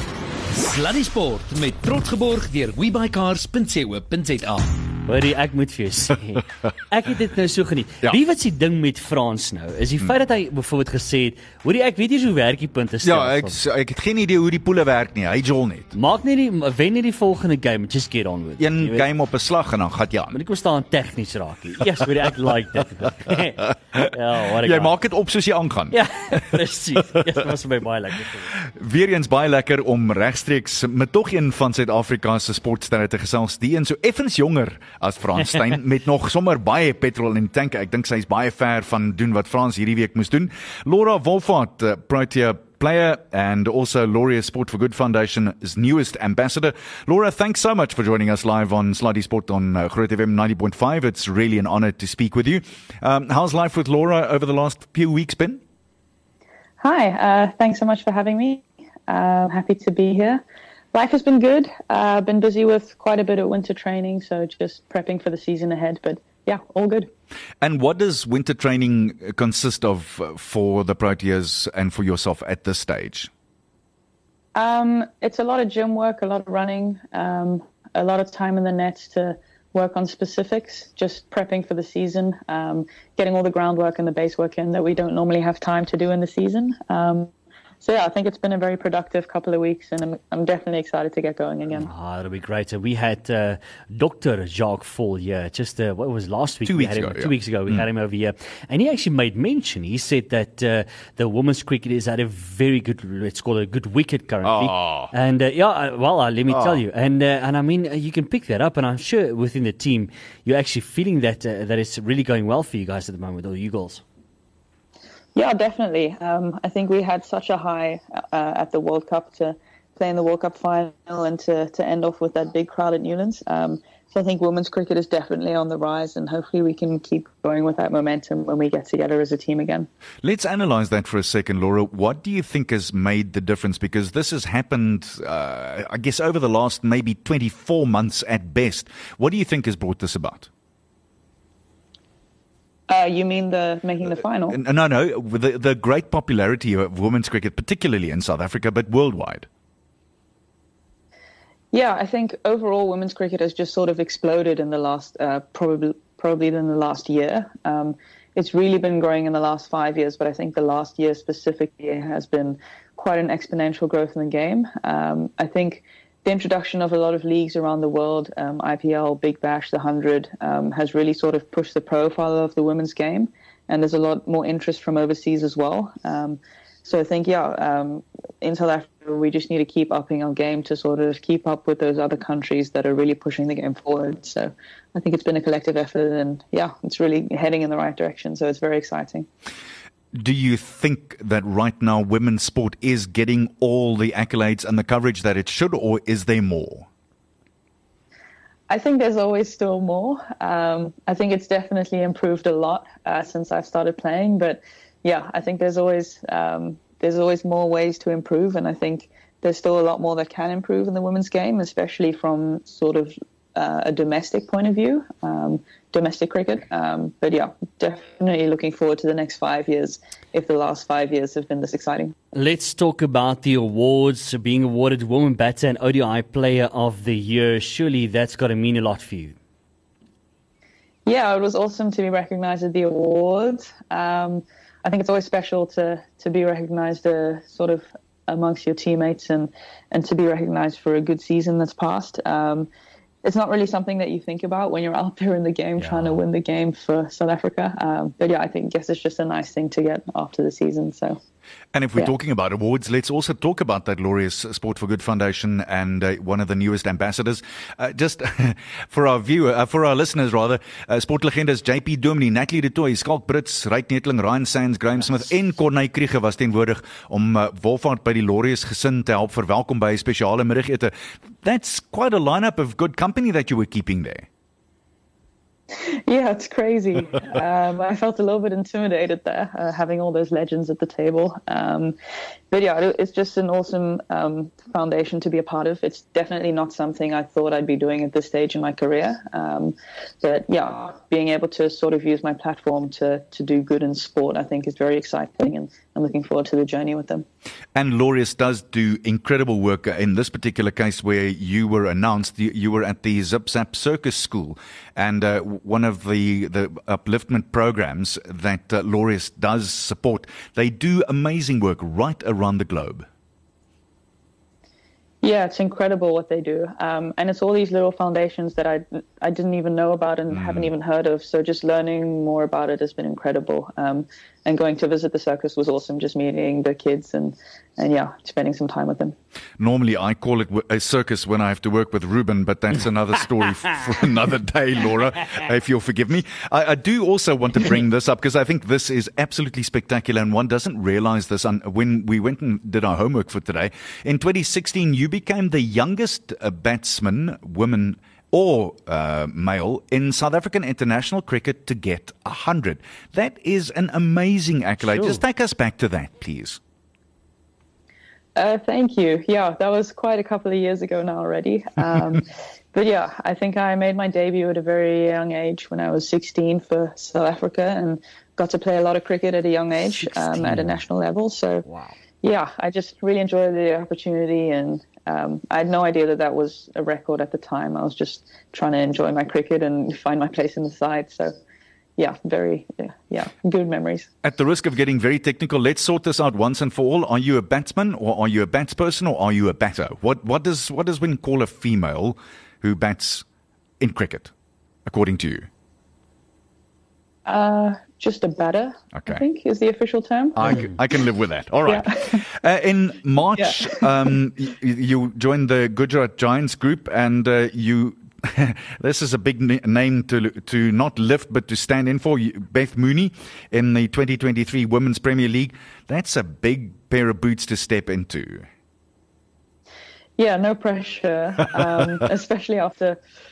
Sluddy Sport met trots geborg deur webycars.co.za. Hoorie, ek moet vir jou sê. Ek het dit nou so geniet. Ja. Wie wat se ding met Frans nou? Is die feit dat hy byvoorbeeld gesê het, hoorie, ek weet nie hoe werk die punte stel. Ja, ek van. ek het geen idee hoe die poele werk nie. Hy jol net. Maak net die wen net die volgende game, just get on with. Een game op 'n slag en dan gaan ja. Maar ek moet staan tegnies raak. Yes, hoorie, ek like dit. ja, wat ek Jy maak dit op soos jy aangaan. ja, presies. Dit yes, was my baie lekker. Weereens baie lekker om regstreeks met tog een van Suid-Afrika se sportsterre te gesels. Die een so effens jonger as Frans Steyn met nog sommer baie petrol in die tank. Ek dink sy's baie ver van doen wat Frans hierdie week moes doen. Laura Wolfart, uh, Protea player and also Laureate Sport for Good Foundation's newest ambassador. Laura, thanks so much for joining us live on Sluddy Sport on uh, Groot FM 90.5. It's really an honor to speak with you. Um, how's life with Laura over the last few weeks been? Hi, uh, thanks so much for having me. Uh, happy to be here. Life has been good. I've uh, been busy with quite a bit of winter training, so just prepping for the season ahead. But yeah, all good. And what does winter training consist of uh, for the Proteas and for yourself at this stage? Um, it's a lot of gym work, a lot of running, um, a lot of time in the nets to work on specifics, just prepping for the season, um, getting all the groundwork and the base work in that we don't normally have time to do in the season. Um, so yeah, I think it's been a very productive couple of weeks, and I'm, I'm definitely excited to get going again. Ah, that'll be great. So we had uh, Doctor Jacques Fall here just uh, what was last week? Two we weeks him, ago. Two yeah. weeks ago, we mm. had him over here, and he actually made mention. He said that uh, the women's cricket is at a very good, let's call it a good wicket currently. Oh. And uh, yeah, uh, well, uh, let me oh. tell you, and and I mean, you can pick that up, and I'm sure within the team, you're actually feeling that that it's really going well for you guys at the moment, all you girls. Yeah, definitely. Um, I think we had such a high uh, at the World Cup to play in the World Cup final and to, to end off with that big crowd at Newlands. Um, so I think women's cricket is definitely on the rise, and hopefully we can keep going with that momentum when we get together as a team again. Let's analyze that for a second, Laura. What do you think has made the difference? Because this has happened, uh, I guess, over the last maybe 24 months at best. What do you think has brought this about? Uh, you mean the making the final? Uh, no, no, the the great popularity of women's cricket, particularly in South Africa, but worldwide. Yeah, I think overall women's cricket has just sort of exploded in the last uh, probably probably in the last year. Um, it's really been growing in the last five years, but I think the last year specifically has been quite an exponential growth in the game. Um, I think the introduction of a lot of leagues around the world, um, IPL, Big Bash, the Hundred, um, has really sort of pushed the profile of the women's game, and there's a lot more interest from overseas as well. Um, so I think, yeah, um, in South Africa, we just need to keep upping our game to sort of keep up with those other countries that are really pushing the game forward. So I think it's been a collective effort, and yeah, it's really heading in the right direction. So it's very exciting. Do you think that right now women's sport is getting all the accolades and the coverage that it should, or is there more? I think there's always still more. Um, I think it's definitely improved a lot uh, since I've started playing, but yeah, I think there's always um, there's always more ways to improve, and I think there's still a lot more that can improve in the women's game, especially from sort of uh, a domestic point of view, um, domestic cricket. Um, but yeah, definitely looking forward to the next five years if the last five years have been this exciting. Let's talk about the awards being awarded Woman Batter and ODI Player of the Year. Surely that's got to mean a lot for you. Yeah, it was awesome to be recognized at the awards. Um, I think it's always special to to be recognised, uh, sort of amongst your teammates, and and to be recognised for a good season that's passed. Um, it's not really something that you think about when you're out there in the game yeah. trying to win the game for South Africa. Um, but yeah, I think guess it's just a nice thing to get after the season. So. And if we're yeah. talking about awards, let's also talk about that glorious Sport for Good Foundation and uh, one of the newest ambassadors. Uh, just for our viewer, uh, for our listeners rather, uh, sportlegendes JP Domini, Natalie de Tooy, Skalk Brits, Ryk Netling, Ryan Sands, Graham Smith yes. en Corney Kriege was teenwoordig om uh, Wolfhard by die Glorious gesin te help verwelkom by 'n spesiale middagete. That's quite a lineup of good company that you were keeping there. Yeah, it's crazy. um, I felt a little bit intimidated there, uh, having all those legends at the table. Um, but yeah, it's just an awesome um, foundation to be a part of. It's definitely not something I thought I'd be doing at this stage in my career. Um, but yeah, being able to sort of use my platform to, to do good in sport, I think is very exciting. And I'm looking forward to the journey with them. And Laureus does do incredible work in this particular case where you were announced. You, you were at the Zip Zap Circus School. And uh, one of the, the upliftment programs that uh, Laureus does support, they do amazing work right around the globe. Yeah, it's incredible what they do, um, and it's all these little foundations that I I didn't even know about and mm. haven't even heard of. So just learning more about it has been incredible. Um, and going to visit the circus was awesome. Just meeting the kids and and yeah, spending some time with them. Normally, I call it a circus when I have to work with Ruben, but that's another story for another day, Laura. If you'll forgive me, I, I do also want to bring this up because I think this is absolutely spectacular, and one doesn't realize this. On, when we went and did our homework for today in 2016, you became the youngest uh, batsman, woman or uh, male in South African international cricket to get 100. That is an amazing accolade. Sure. Just take us back to that, please. Uh, thank you. Yeah, that was quite a couple of years ago now already. Um, but yeah, I think I made my debut at a very young age when I was 16 for South Africa and got to play a lot of cricket at a young age um, at a national level. So, wow. yeah, I just really enjoyed the opportunity and um, I had no idea that that was a record at the time. I was just trying to enjoy my cricket and find my place in the side. So, yeah, very, yeah, yeah, good memories. At the risk of getting very technical, let's sort this out once and for all. Are you a batsman, or are you a batsperson, or are you a batter? What what does what does one call a female who bats in cricket, according to you? Uh, just a batter. Okay. I think is the official term. I, I can live with that. All right. Yeah. uh, in March, yeah. um, you, you, joined the Gujarat Giants group, and uh, you. this is a big name to to not lift but to stand in for Beth Mooney in the 2023 Women's Premier League. That's a big pair of boots to step into. Yeah, no pressure, um, especially after